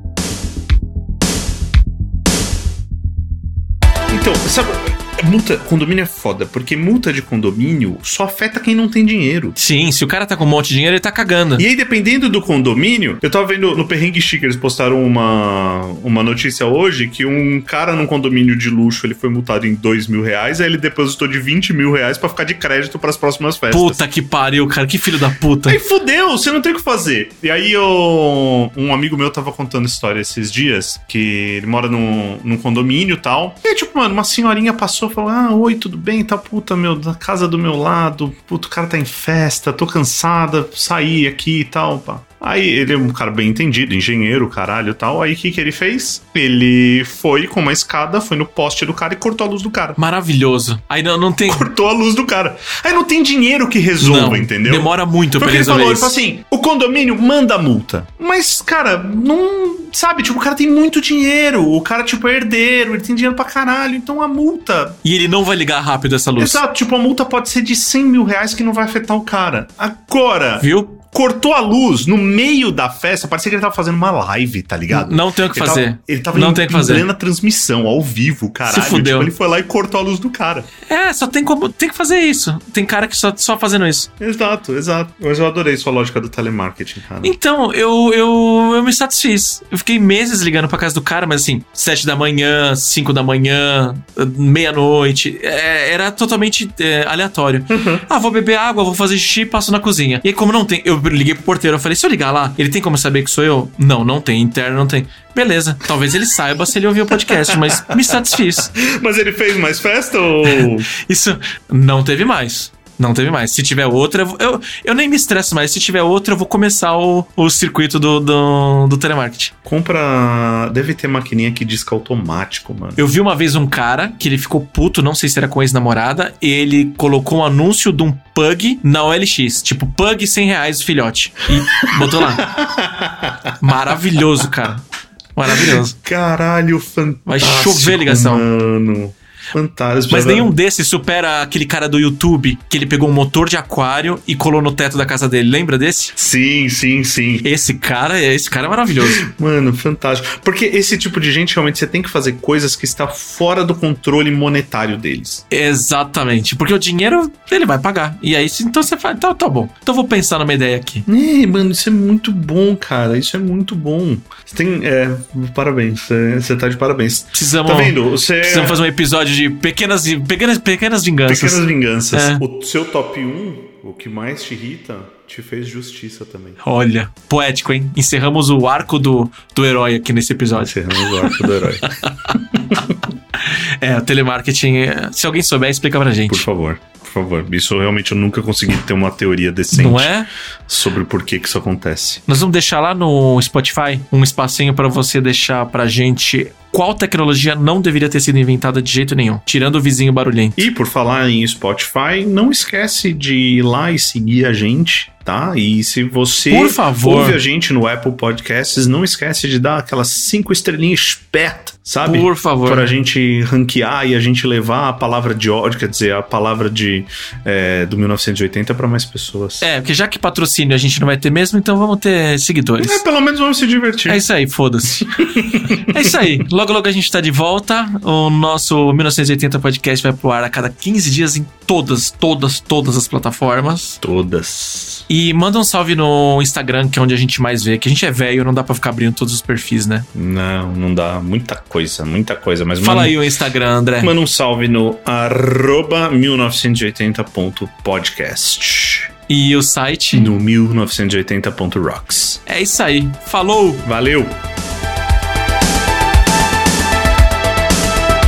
Então, sabe. Multa, condomínio é foda, porque multa de condomínio só afeta quem não tem dinheiro. Sim, se o cara tá com um monte de dinheiro, ele tá cagando. E aí, dependendo do condomínio, eu tava vendo no Perrengue Chique, eles postaram uma, uma notícia hoje que um cara num condomínio de luxo, ele foi multado em 2 mil reais, aí ele depositou de 20 mil reais pra ficar de crédito pras próximas festas. Puta que pariu, cara. Que filho da puta. Aí fudeu, você não tem o que fazer. E aí eu, um amigo meu tava contando história esses dias, que ele mora num, num condomínio e tal. E aí, tipo, mano, uma senhorinha passou e falou: Ah, oi, tudo bem? Tá puta, meu, da casa do meu lado, puto, o cara tá em festa, tô cansada, saí aqui e tal, pá. Aí ele é um cara bem entendido, engenheiro, caralho e tal. Aí o que, que ele fez? Ele foi com uma escada, foi no poste do cara e cortou a luz do cara. Maravilhoso. Aí não, não tem. Cortou a luz do cara. Aí não tem dinheiro que resolva, Não, entendeu? Demora muito Foi o pra que ele resolver falou, ele isso. falou assim, o condomínio manda multa. Mas, cara, não... Sabe, tipo, o cara tem muito dinheiro, o cara, tipo, é herdeiro, ele tem dinheiro pra caralho, então a multa... E ele não vai ligar rápido essa luz. Exato, tipo, a multa pode ser de 100 mil reais que não vai afetar o cara. Agora, Viu? cortou a luz no meio da festa, parecia que ele tava fazendo uma live, tá ligado? Não tem o que Ele fazer. Tava, ele tava não em, tem o que em fazer. plena transmissão, ao vivo, caralho. fudeu. Tipo, ele foi lá e cortou a luz do cara. É, só tem como. Tem que fazer isso. Tem cara que só, só fazendo isso. Exato, exato. Mas eu adorei sua lógica do telemarketing, cara. Então, eu, eu, eu me satisfiz. Eu fiquei meses ligando pra casa do cara, mas assim, sete da manhã, cinco da manhã, eh, meia-noite. é, era totalmente eh, aleatório. Ah, vou beber água, vou fazer xixi e passo na cozinha. E aí, como não tem. Eu liguei pro porteiro, eu falei, se eu ligar lá, ele tem como saber que sou eu? Não, não tem. Interno não tem. Beleza, talvez ele saiba se ele ouvir o podcast, mas me satisfiz. Mas ele fez mais festa ou... Isso não teve mais. Não teve mais. Se tiver outra, eu, vou- eu, eu nem me estresso mais. Se tiver outra, eu vou começar o, o circuito do, do, do telemarketing. Compra. Deve ter maquininha que disca automático, mano. Eu vi uma vez um cara que ele ficou puto, não sei se era com a ex-namorada, ele colocou um anúncio de um pug na OLX. Tipo, pug 100 reais o filhote. E botou lá. Maravilhoso, cara. Maravilhoso. Caralho, fantástico. chover ligação. Mano. Antares. Mas precisava- nenhum desses supera aquele cara do YouTube que ele pegou um motor de aquário e colou no teto da casa dele. Lembra desse? Sim, sim, sim. Esse cara, é- esse cara é maravilhoso. Mano, fantástico. Porque esse tipo de gente, realmente, você tem que fazer coisas que está fora do controle monetário deles. Exatamente. Porque o dinheiro, ele vai pagar. E aí, se- então você fala, então tá bom. Então eu vou pensar numa ideia aqui. É, mano, isso é muito bom, cara. Isso é muito bom. Você tem. É, parabéns. Você você tá de parabéns. Precisamos, Tá vendo? Você. precisamos fazer um episódio de pequenas, pequenas, pequenas vinganças. Pequenas vinganças. É. O seu top 1, o que mais te irrita, te fez justiça também. Olha, poético, hein? Encerramos o arco do, do herói aqui nesse episódio. Encerramos o arco do herói. É, o telemarketing. é, Se alguém souber, explica pra gente. Por favor. Por favor. Isso realmente eu nunca consegui ter uma teoria decente Não é? sobre o porquê que isso acontece. Nós vamos deixar lá no Spotify um espacinho pra você deixar pra gente qual tecnologia não deveria ter sido inventada de jeito nenhum, tirando o vizinho barulhento. E por falar em Spotify, não esquece de ir lá e seguir a gente, tá? E se você Por favor. ouve a gente no Apple Podcasts, não esquece de dar aquelas cinco estrelinhas esperta, sabe? Por favor. Pra gente ranquear e a gente levar a palavra de ódio, quer dizer, a palavra de é, do 1980 pra mais pessoas. É, porque já que patrocínio a gente não vai ter mesmo, então vamos ter seguidores. É, pelo menos vamos se divertir. É isso aí, foda-se. é isso aí. Logo, logo a gente tá de volta. O nosso 1980 podcast vai pro ar a cada 15 dias em todas, todas, todas as plataformas. Todas. E manda um salve no Instagram, que é onde a gente mais vê. Que a gente é velho, não dá pra ficar abrindo todos os perfis, né? Não, não dá. Muita coisa, muita coisa. Mas Fala manda- aí o Instagram, André. Manda um salve no arroba 1980.podcast. E o site. no 1980.rocks. É isso aí. Falou! Valeu!